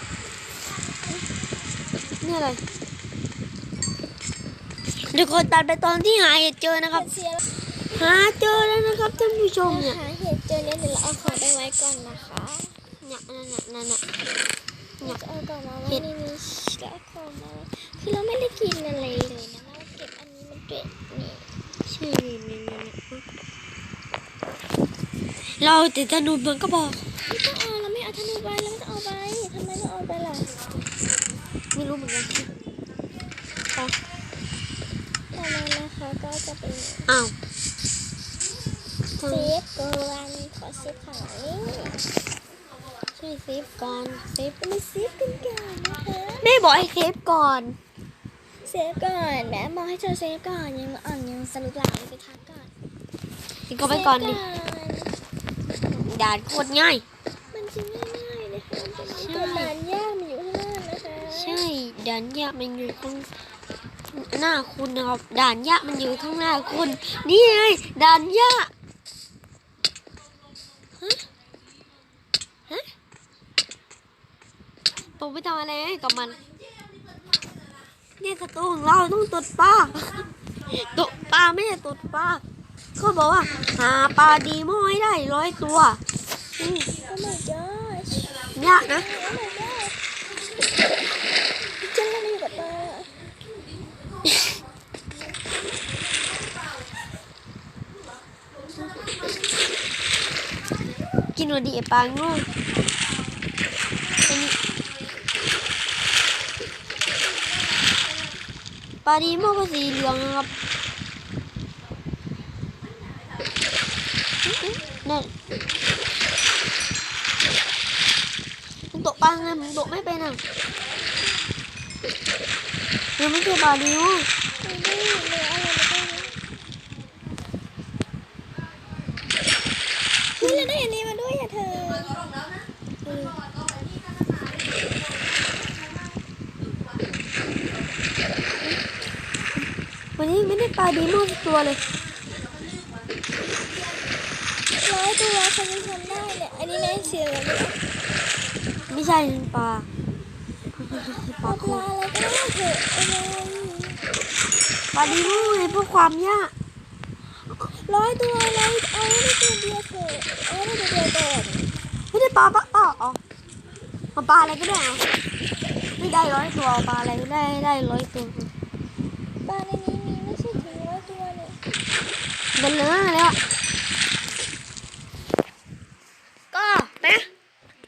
นี่อะไรเดี๋ ยวคนตัดไปตอนที่หาเห็ดเจอนะครับเสียหาเจอแล้วนะครับท่านผู้ชมเนี่ยหาเห็ดเจอเนี่ยเดี๋ยวเราเอาของไปไว้ก่อนนะคะเนี่ยนั่นน่ะนั่นน่ะเราจะเอากล่องมาไว้ในนี้แล้วเอาของมาไว้คือเราไม่ได้กินอะไรเลยนะเราเก็บอันนี้มันเด็ดนี่ใช่นี่นี่นี่เราแต่ธนูมันก็บอก ไม่ต้องเอาเราไม่เอาธนูไปเราไม่ต้องเอาไปทำไมต้องเอาไปล่ะ ไม่รู้เหมือนกันไป ต่อมานะคะก็ จะเป็นอ้าวเซฟก่อนขอเซฟของนี้ใช่เซฟก่อนเซฟมาเซฟกันก่อนนะคะแม่บอกให้เซฟก่อน เซฟก่อนแม่บอกให้เธอเซฟก่อนยังอ่อนยังสรุปหลาไปทักก่อนนี่ก็ไปก่อนดิเซฟก่อนด่านโคตรง่าย มันจะง่ายๆนะคะมันจะมีใช่ตัวด่านยากมันอยู่ข้างหน้านะคะ ใช่ด่านยากมันอยู่ข้าง หน้าคุณนะครับ ด่านยากมันอยู่ข้างหน้าคุณ นี่ไงด่านยากฮะฮะผมไปทำอะไรกับมัน เนี่ยศัตรูของเราต้องตดปลาตกปลาไม่ใช่ตดปลาเขาบอกว่า หาปลาดีโม่ให้ได้ร้อยตัวอืมโอ้ my gosh ยากนะ โอ้ my god ฉันก็ไม่อยู่กับตา กินหนดีไอ้ปลาโง่อันนี้ปลาดีโม่ก็สีเหลืองนะครับอื้ออื้อนั่นมันตกปลาไงมันตกไม่เป็นอะยังไม่ใช่ปลาดีโม่ ไม่ได้เลยอะไรไม่ได้เลยเฮ้ยเราได้อันนี้มาด้วยอะเธอเออ วันนี้ไม่ได้ ปลาดีโม่สักตัวเลยร้อยตัวใครจะทำได้เนี่ย อันนี้แม่เสียแล้วเนี่ยไม่ใช่ปลาปลาเอาปโคลาอะไรก็ได้เถอะเอาไว้ปลาดีโม่ไงเพื่อความยากร้อยตัวร้อยเอาได้ตัวเดียวเถอะเอาได้ตัวเดียวก่อนไม่ได้ปลาปลาอ๋ออ๋อเอาปลาอะไรก็ได้เหรอไม่ได้ร้อยตัวเอาปลาอะไรก็ได้ได้ร้อยตัว ปลาในนี้มีไม่ใช่ถึงร้อยตัวเนี่ย บนเนื้อแล้วอะก็นะ